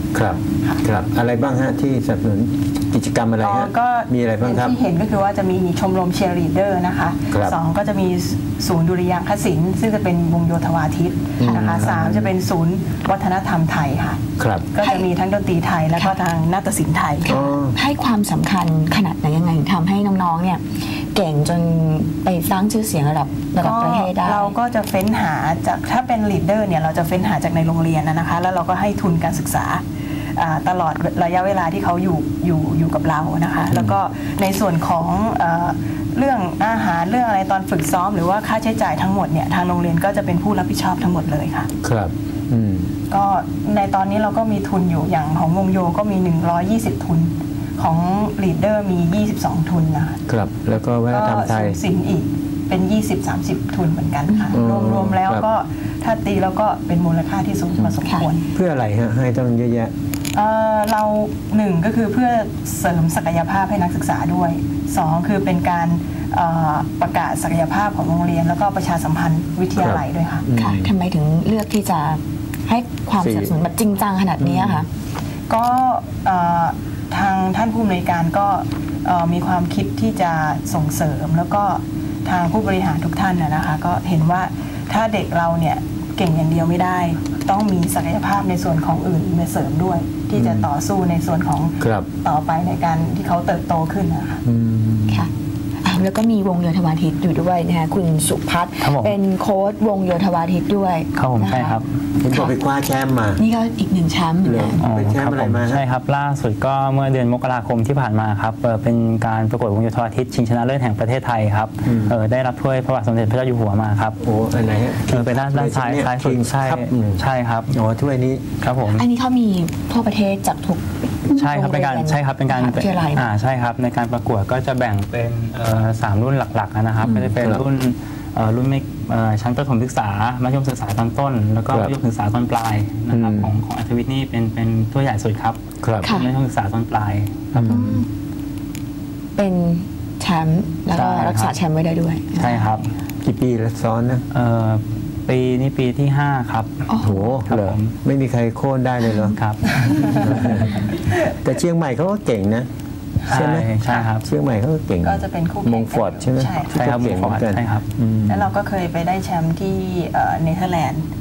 ครับ ครับ อะไรบ้างฮะที่สนับสนุนกิจกรรมอะไรอ๋อฮะก็มีอะไรบ้างครับที่เห็นก็คือว่าจะมีชมรมเชียร์ลีดเดอร์นะคะครับสองก็จะมีศูนย์ดุริยางคศิลป์ซึ่งจะเป็นวงโยธวาทิตนะคะสามจะเป็นศูนย์วัฒนธรรมไทยค่ะครับก็จะมีทั้งดนตรีไทยแล้วก็ทางนาฏศิลป์ไทยอ๋อให้ความสำคัญขนาดไหนยังไงถึงทำให้น้องๆเนี่ย เก่งจนไปสร้างชื่อเสียงระดับระดับประเทศได้ เราก็จะเฟ้นหาจากถ้าเป็นลีดเดอร์เนี่ยเราจะเฟ้นหาจากในโรงเรียนนะนะคะ แล้วเราก็ให้ทุนการศึกษาอ่าตลอดระยะเวลาที่เขาอยู่อยู่อยู่กับเรานะคะ แล้วก็ในส่วนของเอ่อเรื่องอาหารเรื่องอะไรตอนฝึกซ้อม หรือว่าค่าใช้จ่ายทั้งหมดเนี่ยทางโรงเรียนก็จะเป็นผู้รับผิดชอบทั้งหมดเลยค่ะ ครับอืมก็ในตอนนี้เราก็มีทุนอยู่อย่างของวงโยก็มี 120 ทุน ของลีดเดอร์มี 22 ทุนนะคะครับ แล้วก็วัฒนก็ธรรมไทยสูงสินอีกเป็น 20-30 ทุนเหมือนกันค่ะอืมรวมรวมแล้วครับก็ถ้าตีแล้วก็เป็นมูลค่าที่สูงพอสมควร เพื่ออะไรฮะให้ต้องเยอะแยะเอ่อเราหนึ่งก็คือเพื่อเสริมศักยภาพให้นักศึกษาด้วยสองคือเป็นการเอ่อประกาศศักยภาพของโรงเรียน แล้วก็ประชาสัมพันธ์วิทยาลัยด้วยค่ะค่ะทำไมถึงเลือกที่จะให้ความสนับสนุนแบบจริงจังขนาดนี้อะคะก็เอ่อ ทางท่านผู้อำนวยการก็เอ่อมีความคิดที่จะส่งเสริม แล้วก็ทางผู้บริหารทุกท่านนะนะคะก็เห็นว่าถ้าเด็กเราเนี่ยเก่งอย่างเดียวไม่ได้ ต้องมีศักยภาพในส่วนของอื่นมาเสริมด้วย ที่จะต่อสู้ในส่วนของครับต่อไปในการที่เขาเติบโตขึ้นนะคะอืมค่ะอะ แล้วก็มีวงโยธวาทิตอยู่ด้วยนะคะคุณสุพัฒน์ครับผม เป็นโค้ดวงโยธวาทิตด้วยครับผมนะะใช่ครับเห็นบอกไปคว้าแชมป์มา นี่ก็อีกหนึ่งแชมป์เหมือนกันเหรอเป็นแชมป์อะไรมาฮะ ใช่ครับ ล่าสุดก็เมื่อเดือนมกราคมที่ผ่านมาครับเอ่อเป็นการประกวดวงโยธวาทิตชิงชนะเลิศแห่งประเทศไทยครับเอ่อได้รับถ้วยพระบาทสมเด็จพระเจ้าอยู่หัวมาครับโอ้อันไหนฮะเออเป็นด้านด้านซ้ายซ้ายสุดคิงใช่ครับใช่ครับ โอ้ถ้วยนี้ ครับผม อันนี้เขามีทั่วประเทศจากทุก ใช่ครับเป็นการโงยใช่ครับเป็นการมหวิทยาลัยอ่าใช่ครับในการประกวดก็จะแบ่งเป็นเอ่อสามรุ่นหลักๆนะครับก็จะเป็นครับรุ่นเอ่อรุ่นไม่เอ่อชั้นประถมศึกษา มัธยมศึกษาตอนต้น แล้วก็ครับมัธยมศึกษาตอนปลายนะครับอืมของของอัธวิทย์นี่เป็นเป็นตัวใหญ่สุดครับครับค่ะมัธยมศึกษาตอนปลายครับผมเป็นแชมป์แล้วก็ใช่ครับรักษาแชมป์ไว้ได้ด้วย ใช่ครับ กี่ปีแล้วซ้อนนะเอ่อ ปีนี้ปีที่ 5 ครับอ๋อโหครับเหรอผม ไม่มีใครโค่นได้เลยเหรอ ครับแต่เชียงใหม่เขาก็เก่งนะ ใช่ไหม ใช่ครับ เชียงใหม่เขาก็เก่ง ก็จะเป็นคู่มงฟอร์ดใช่ไหม ใช่ใช่ครับเก่งเหมือนกัน ใช่ครับ อืม แล้วเราก็เคยไปได้แชมป์ที่เอ่อเนเธอร์แลนด์